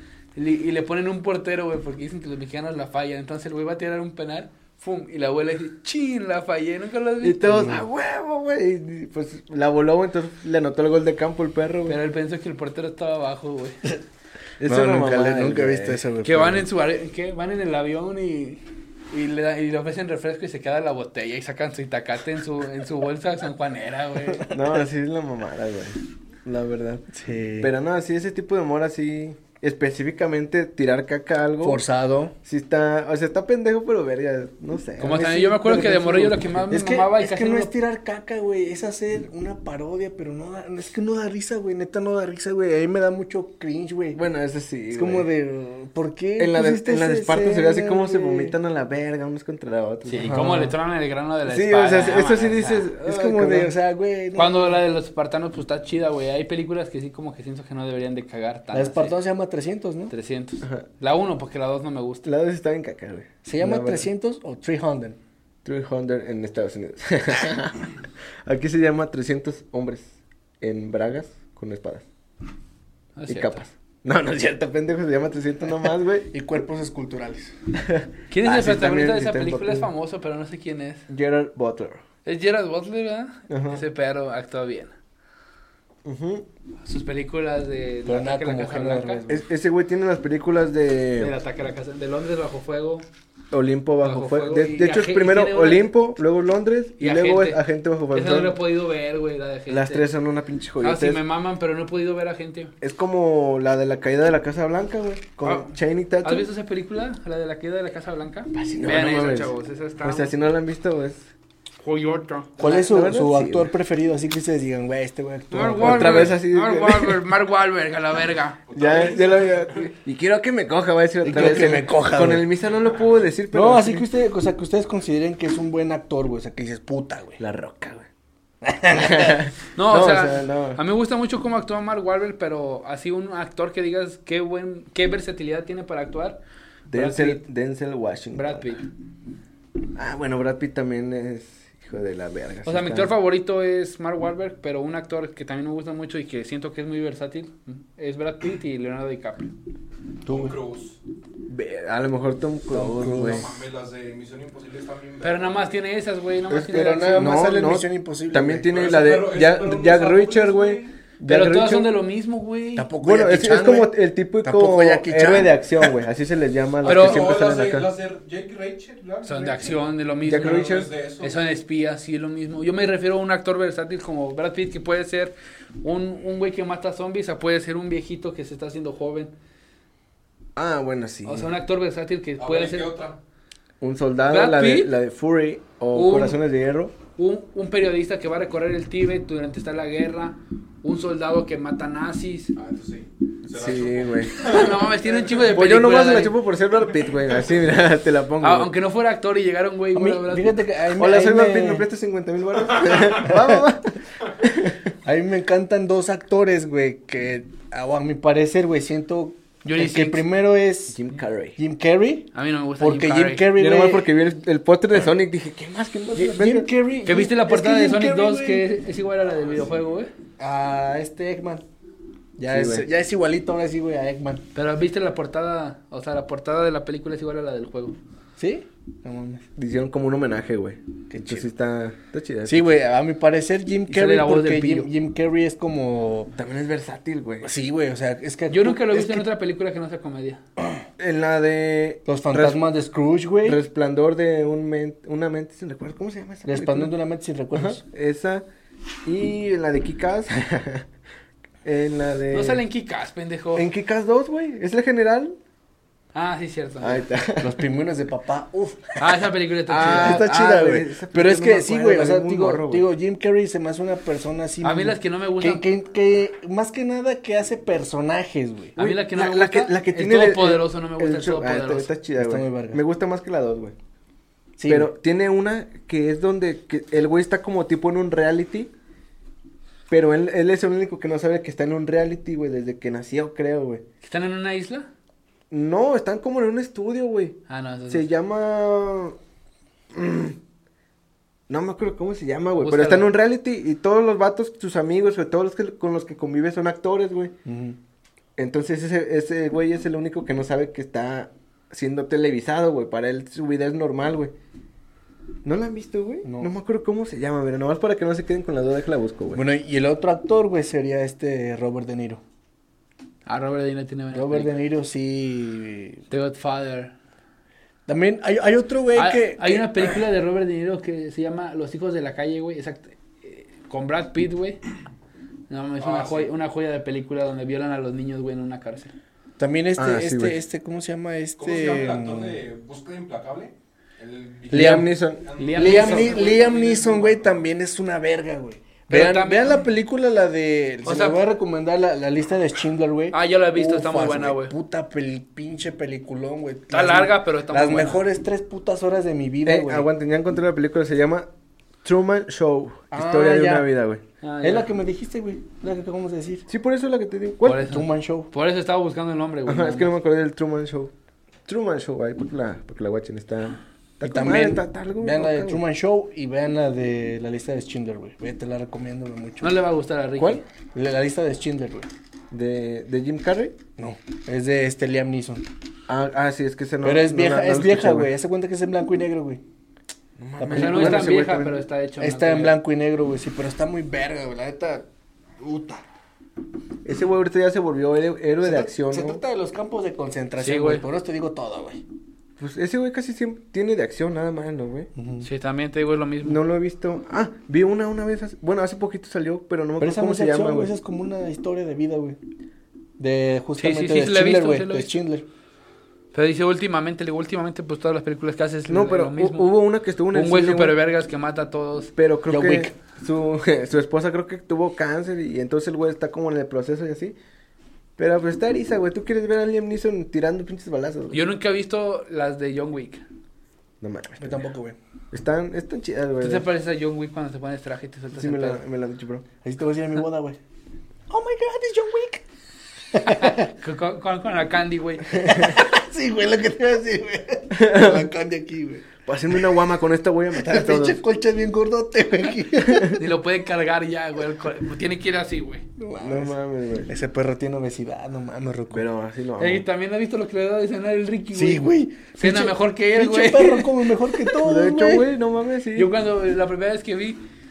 Y le, y le ponen un portero, güey, porque dicen que los mexicanos la fallan. Entonces el güey va a tirar un penal, ¡fum! Y la abuela dice, ¡chin! La fallé, nunca lo has Y visto. todos, a huevo, güey. Y, Pues la voló, güey, entonces le anotó el gol de campo el perro, güey. Pero él pensó que el portero estaba abajo, güey. Es No, una nunca, mamada, le- nunca he güey. visto eso, güey. Que van en su are- que van en el avión y, y, le, da- y le ofrecen refresco y se queda la botella y sacan su itacate en su, en su bolsa sanjuanera, güey. No, así es la mamada, güey. La verdad. Sí. Pero no, así ese tipo de humor así, específicamente tirar caca a algo. Forzado. Sí está, o sea, está pendejo, pero verga, no sé. Como A mí también sí, yo me acuerdo que de parece morrillo como- lo que más me Es que, mamaba y es casi que no no- es tirar caca, güey, es hacer una parodia, pero no da, es que no da risa, güey, neta no da risa, güey, a mí me da mucho cringe, güey. Bueno, ese sí, es güey. como de, ¿por qué? En la de, pusiste en la de esa Esparta se ve así escena, como se güey? vomitan a la verga unos contra la otra. Sí, y Ajá. cómo le tronan el grano de la Sí, espada. o sea, eso sí man, o sea. dices. Es "Ay, como de, cabrón". o sea, güey. no. Cuando la de los espartanos, pues está chida, güey. Hay películas que sí, como que siento que no deberían de cagar La tanto. de Espartanos sí. se llama 300, ¿no? 300. Ajá. La 1, porque la 2 no me gusta. La dos está bien caca, güey. ¿Se llama La verdad. 300 o 300? 300 en Estados Unidos. Aquí se llama 300 hombres en bragas con espadas No es y cierto. capas. No, no es cierto, pendejo, se llama 300 nomás, güey. Y cuerpos esculturales. ¿Quién es Ah, el sí, protagonista también, de sí, esa también, película? Es también. famoso, pero no sé quién es. Gerard Butler. Es Gerard Butler, ¿verdad? Ajá. Ese perro actúa bien. Ujú. Sus películas de Pero del nada ataque a la como Casa Eugenio Blanca. Derbez, Es- ese güey tiene las películas Del de ataque a la casa. De Londres bajo fuego. Olimpo bajo, Bajo fuego. Fuego De, y de hecho, es Agen- primero tiene una- Olimpo, luego Londres y, y luego Agente. es Agente bajo fuego. Esa no la he Entonces, podido ver, güey, la de gente. Las tres son una pinche joya. Ah, sí, Entonces, me maman, pero no he podido ver a gente. Es como la de la caída de la Casa Blanca, güey. Con Ah, Channing Tatum. ¿Has visto esa película? La de la queda de la Casa Blanca. si Ah, no, Vean no esa, mames. chavos. Esa está. O sea, si no la han visto, pues. Joyota. ¿Cuál La- es su, la verdad, su sí, actor güey. preferido? Así que ustedes digan, güey, este güey actúa. Mark güey. Wahlberg. Otra vez así. Mark Wahlberg, Mark Wahlberg, a la verga. Ya, ya la había. Y quiero que me coja, va a decir Y otra quiero vez. que me coja, Con güey. el misa no lo puedo decir, pero. No, así que ustedes, o sea, que ustedes consideren que es un buen actor, güey, o sea, que dices, puta, güey. La roca, güey. No, No, o sea, o sea, no. a mí me gusta mucho cómo actúa Mark Wahlberg, pero así un actor que digas qué buen, qué versatilidad tiene para actuar. Brad Denzel, Pitt. Denzel Washington. Brad Pitt. Ah, bueno, Brad Pitt también es hijo de la verga. O sea, sí mi está. actor favorito es Mark Wahlberg, pero un actor que también me gusta mucho y que siento que es muy versátil mm, es Brad Pitt y Leonardo DiCaprio. Tom Cruise. Ve- A lo mejor Tom Cruise, No güey. mames, las de Misión Imposible están bien. Pero nada más tiene esas, güey, nada más tiene Pero esas. nada más No, sale en no, Misión Imposible. También güey. tiene Pero la ese de perro- ese Jack, perro no Jack sabe, Richard, güey. güey. Pero Jack todas son de Reacher. lo mismo, güey. Tampoco Bueno, Jackie es, Chan, es como güey. el típico Tampoco Jackie Chan. héroe de acción, güey. Así se les llama a los Pero- que siempre No, las salen de, acá. las de Jake Rachel. las Son de Rachel. acción, de lo mismo. Jack Reacher. No, no es de eso. Eso en espías, sí, es lo mismo. Yo me refiero a un actor versátil como Brad Pitt, que puede ser un, un güey que mata zombies, o puede ser un viejito que se está haciendo joven. Ah, bueno, sí. O sea, un actor versátil que A puede ver, Ah, ¿qué ser otra? Un soldado, Brad la de, Pitt. la de Fury o Un- Corazones de Hierro. un, un periodista que va a recorrer el Tíbet durante esta la guerra, un soldado que mata nazis. Ah, Ah, entonces sí. Se la Sí, chupo. güey. No mames, tiene un chivo de Pues yo nomás películas, me la güey. chupo por ser Brad Pitt, güey. Así, mira, te la pongo. Ah, güey. aunque no fuera actor y llegara un güey A mí, igual a Brad fíjate que ahí me- Hola, ahí soy Brad me- Pitt, ¿me prestas 50 mil baros? va, va, va. A mí me encantan dos actores, güey, que a, a mi parecer, güey, siento Yo ni el que sé- primero es Jim, Jim Carrey. Carrey, Pitt. A mí no me gusta porque Jim Carrey, güey, Yo nomás porque vi el, el póster de Sonic dije, ¿qué más? ¿Qué más? Jim- Jim Carrey, Que viste la es portada que de Jim Sonic Carrey, 2 güey, que es, es igual a la del Ah, videojuego, güey. a este Eggman. Ya Sí, es güey. ya es igualito ahora sí, güey, a Eggman. Pero viste la portada, o sea, la portada de la película es igual a la del juego. ¿Sí? No mames. Hicieron como un homenaje, güey. Qué Entonces chido. sí está, está chida. Sí, güey, a mi parecer Jim Y sale Carrey la voz porque del Jim, pillo. Jim Carrey es como También es versátil, güey. Sí, güey, o sea, es que Yo nunca lo he es visto en que otra película que no sea comedia. En la de... Los fantasmas de Scrooge, güey. Res- Eh, resplandor de un men- una mente sin recuerdo. ¿Cómo se llama esa Resplandor de película? una mente sin recuerdos. Ajá, Esa. Y en la de Kikas. en la Eh, de... No salen Kikas, pendejo. En Kikas 2, güey. ¿Es el general? Ah, sí, cierto. Ahí está. Los pingüinos de papá. Uf. Ah, esa película está Ah, chida. está Ah, chida, güey. güey. Esa Pero es película que no me sí, acuerdo, güey. la O sea, vi muy digo, morro, güey. digo, Jim Carrey se me hace una persona así. A mí las que no me Que, gustan. que, que más que nada que hace personajes, güey. A mí la que no me La que, gusta, la que el tiene... de- Todopoderoso, no me gusta el show- ah, está- Todopoderoso. está chida, Está güey. muy verga. Me gusta más que la 2, güey. Sí, pero güey. tiene una que es donde que el güey está como tipo en un reality. Pero él, él es el único que no sabe que está en un reality, güey, desde que nació, creo, güey. ¿Están en una isla? No, están como en un estudio, güey. Ah, no. eso Se sí. llama... Mm. No me acuerdo cómo se llama, güey. Pero Búscalo. está en un reality y todos los vatos, sus amigos, o todos los que, con los que convive son actores, güey. Ujú. Entonces ese, ese güey es el único que no sabe que está siendo televisado, güey. Para él su vida es normal, güey. ¿No la han visto, güey? No. No. me acuerdo cómo se llama, mira, nomás para que no se queden con la duda que la busco, güey. Bueno, y el otro actor, güey, sería este Robert De Niro. Ah, Robert De Niro tiene buenas Robert De películas. Niro, sí. The Godfather. También hay, hay otro, güey, Ah, que. hay que- una película de Robert De Niro que se llama Los hijos de la calle, güey. Exacto. eh, Con Brad Pitt, güey. No, mames, es Ah, una, joya, sí. una joya de película donde violan a los niños, güey, en una cárcel. También este, Ah, sí, este, güey. este, ¿cómo se llama? Este. ¿Cómo se llama el actor de Búsqueda Implacable? El... Liam Neeson. Liam Liam, Neeson, Ni- Liam Neeson, güey, también es una verga, güey. Pero Vean, también- vean la película, la de. O se sea- la voy a recomendar la, la lista de Schindler, güey. Ah, yo la he visto, está muy Ufas, buena, güey. Puta pel- pinche peliculón, güey. Está larga, pero está Las muy buena. mejores tres putas horas de mi vida, Eh, güey. aguanten, ya encontré la película, se llama Truman Show, Ah, Historia de ya. una vida, güey. Ah, es ya. la que me dijiste, güey. La que acabamos de decir. Sí, por eso es la que te digo. Por ¿Cuál? eso. Truman Show. Por eso estaba buscando el nombre, güey. Ajá, nada es que no me más. acordé del Truman Show. Truman Show, ahí, porque la, porque la guachen está... está Y con madre, también está- está algo vean la de loca, güey. Truman Show y vean la de la lista de Schindler, güey. Güey, Te la recomiendo, güey, mucho. No le va a gustar a Ricky. ¿Cuál? La, la lista de Schindler, güey. De, de Jim Carrey. No, es de este Liam Neeson. Ah, ah, sí, es que ese no... pero es no la- vieja, no la es escuché, vieja, güey. Hace cuenta que es en blanco y negro, güey. La O sea, no película de es tan ese güey vieja, también. pero está hecho. Está en blanco y negro, güey, sí, pero está muy verga, güey. La neta, puta. Ese güey ahorita ya se volvió héroe, héroe Se de tra- acción, Se ¿no? trata de los campos de concentración, Sí, güey. güey. Por eso te digo todo, güey. Pues ese güey casi siempre tiene de acción nada más, ¿no, güey? Sí, también te digo es lo mismo. No lo he visto. Ah, vi una una vez. hace- Bueno, hace poquito salió, pero no me Pero acuerdo esa cómo no se se llama, güey. esa es como una historia de vida, güey. De justamente Sí, sí, sí, de sí la he Schindler, visto, güey. sí la he de visto. Schindler. Pero dice últimamente, le digo, últimamente, pues todas las películas que haces. No, le- pero lo hu- mismo. hubo una que estuvo en el un güey cine, super vergas que mata a todos. Pero creo John que Wick. Su, su esposa creo que tuvo cáncer y entonces el güey está como en el proceso y así. Pero pues está eriza, güey. Tú quieres ver a Liam Neeson tirando pinches balazos, güey. Yo nunca he visto las de John Wick. No mames. Yo tampoco, güey. Están, están chidas, güey. ¿Tú te pareces a John Wick cuando se pones traje y te sueltas Pues, Sí, el me la, pedo? me la han dicho, bro. Así te voy a decir a mi boda, güey. Oh my god, es John Wick. Con, con- con la Candy, güey. Sí, güey, lo que te iba a decir, güey. La candy aquí, güey. Para hacerme una guama con esta voy a matar La a todos. pinche colcha es bien gordote, güey. aquí. Ni lo puede cargar ya, güey. el co- Tiene que ir así, güey. No No mames. mames, güey. Ese perro tiene obesidad, no mames, Rocco. Pero así lo amo. Ey, también has visto lo que le da de cenar el Ricky, güey. Sí, güey. Cena Pinche- mejor que él, pinche güey. perro come mejor que todo, De hecho, güey, no mames, sí. Yo cuando la primera vez que vi